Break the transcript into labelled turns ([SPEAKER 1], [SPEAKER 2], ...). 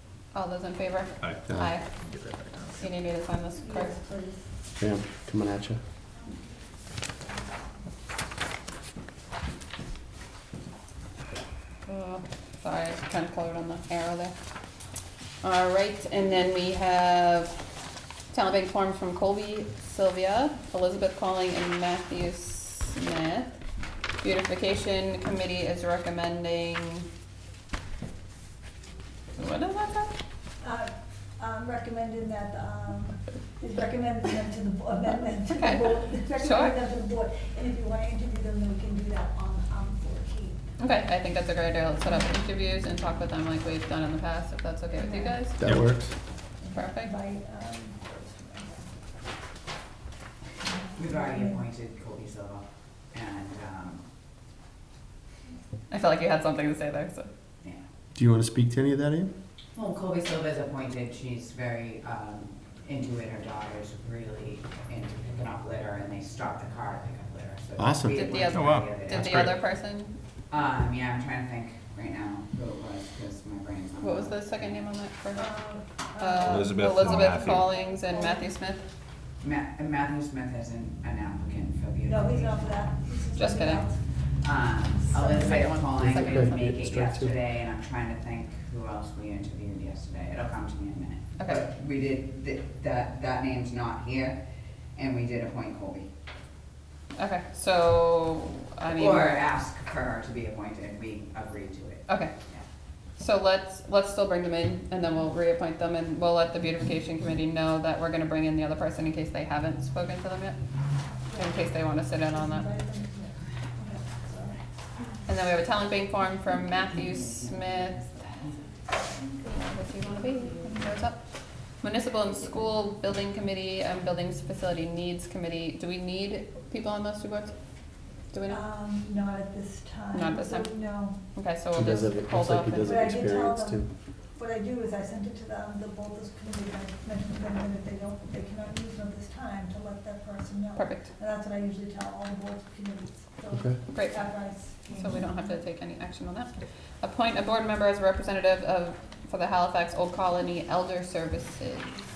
[SPEAKER 1] All those in favor?
[SPEAKER 2] Aye.
[SPEAKER 1] Aye.
[SPEAKER 2] Get that back down.
[SPEAKER 1] You need me to sign this, Chris?
[SPEAKER 3] Yes, please.
[SPEAKER 4] Pam, coming at you.
[SPEAKER 1] Oh, sorry, I was kind of colored on the arrow there. All right, and then we have talent bank forms from Colby, Sylvia, Elizabeth Calling, and Matthew Smith. Beautification committee is recommending. What does that say?
[SPEAKER 3] Uh, um, recommending that, um, is recommending them to the, bo- amendment to the
[SPEAKER 1] Okay.
[SPEAKER 3] board.
[SPEAKER 1] Sure.
[SPEAKER 3] Recommending them to the board, and if you want to interview them, then we can do that on, um, fourteen.
[SPEAKER 1] Okay, I think that's a great idea. Let's set up interviews and talk with them like we've done in the past, if that's okay with you guys.
[SPEAKER 4] That
[SPEAKER 2] Yeah.
[SPEAKER 4] works?
[SPEAKER 1] Perfect.
[SPEAKER 3] By, um.
[SPEAKER 5] We've already appointed Colby Silva and, um,
[SPEAKER 1] I felt like you had something to say there, so.
[SPEAKER 5] yeah.
[SPEAKER 4] Do you want to speak to any of that, Ian?
[SPEAKER 5] Well, Colby Silva is appointed, she's very, um, into it, her daughter's really into picking up litter and they stop the car to pick up litter, so.
[SPEAKER 4] Awesome.
[SPEAKER 5] we
[SPEAKER 1] Did the
[SPEAKER 5] appointed
[SPEAKER 1] other-
[SPEAKER 2] Oh, wow.
[SPEAKER 5] her the other
[SPEAKER 1] Did
[SPEAKER 5] day.
[SPEAKER 1] the other person,
[SPEAKER 5] Um, yeah, I'm trying to think right now who it was, cause my brain's not.
[SPEAKER 1] what was the second name on that for her?
[SPEAKER 3] Um,
[SPEAKER 1] Uh,
[SPEAKER 2] Elizabeth and
[SPEAKER 1] Elizabeth
[SPEAKER 2] Matthew.
[SPEAKER 1] Collings and Matthew Smith.
[SPEAKER 5] Ma- Matthew Smith is an, an applicant for the.
[SPEAKER 3] No, he's
[SPEAKER 5] appointment.
[SPEAKER 3] not for that. He's for
[SPEAKER 1] Just
[SPEAKER 3] something
[SPEAKER 1] kidding.
[SPEAKER 3] else.
[SPEAKER 5] Um,
[SPEAKER 1] Second
[SPEAKER 5] Elizabeth
[SPEAKER 1] one.
[SPEAKER 5] Pauling
[SPEAKER 1] Second
[SPEAKER 5] didn't
[SPEAKER 4] one.
[SPEAKER 5] make it
[SPEAKER 4] Strike two.
[SPEAKER 5] yesterday, and I'm trying to think who else we interviewed yesterday, it'll come to me in a minute.
[SPEAKER 1] Okay.
[SPEAKER 5] But We did, th- that, that name's not here, and we did appoint Colby.
[SPEAKER 1] Okay, so, I mean,
[SPEAKER 5] Or ask for her to be appointed, we agreed to it.
[SPEAKER 1] okay, so let's, let's still bring them in, and then we'll reappoint them, and we'll let the beautification committee know that we're gonna bring in the other person in case they haven't spoken to them yet, in case they wanna sit in on that.
[SPEAKER 3] Invite them to it. Okay, sorry.
[SPEAKER 1] And then we have a talent bank form from Matthew Smith. If you wanna be, what's up? Municipal and School Building Committee and Buildings Facility Needs Committee. Do we need people on those two boards? Do we not?
[SPEAKER 3] Um, not at this time.
[SPEAKER 1] Not at this time?
[SPEAKER 3] No.
[SPEAKER 1] Okay, so we'll
[SPEAKER 4] He does
[SPEAKER 1] Oh, just
[SPEAKER 4] have, it looks
[SPEAKER 1] hold
[SPEAKER 4] like
[SPEAKER 1] off.
[SPEAKER 4] he does
[SPEAKER 1] and-
[SPEAKER 3] it.
[SPEAKER 4] have
[SPEAKER 3] But I did tell
[SPEAKER 4] experience too.
[SPEAKER 3] them- What I do is I send it to them, the Boulders Committee, I mentioned to them that if they don't, they cannot use them at this time, to let that person know.
[SPEAKER 1] Perfect,
[SPEAKER 3] And that's what I usually tell all the board committees. So
[SPEAKER 4] Okay.
[SPEAKER 1] great.
[SPEAKER 3] After I s-
[SPEAKER 1] So we don't have to take any action on that. Appoint a board member as a representative of, for the Halifax Old Colony Elder Services.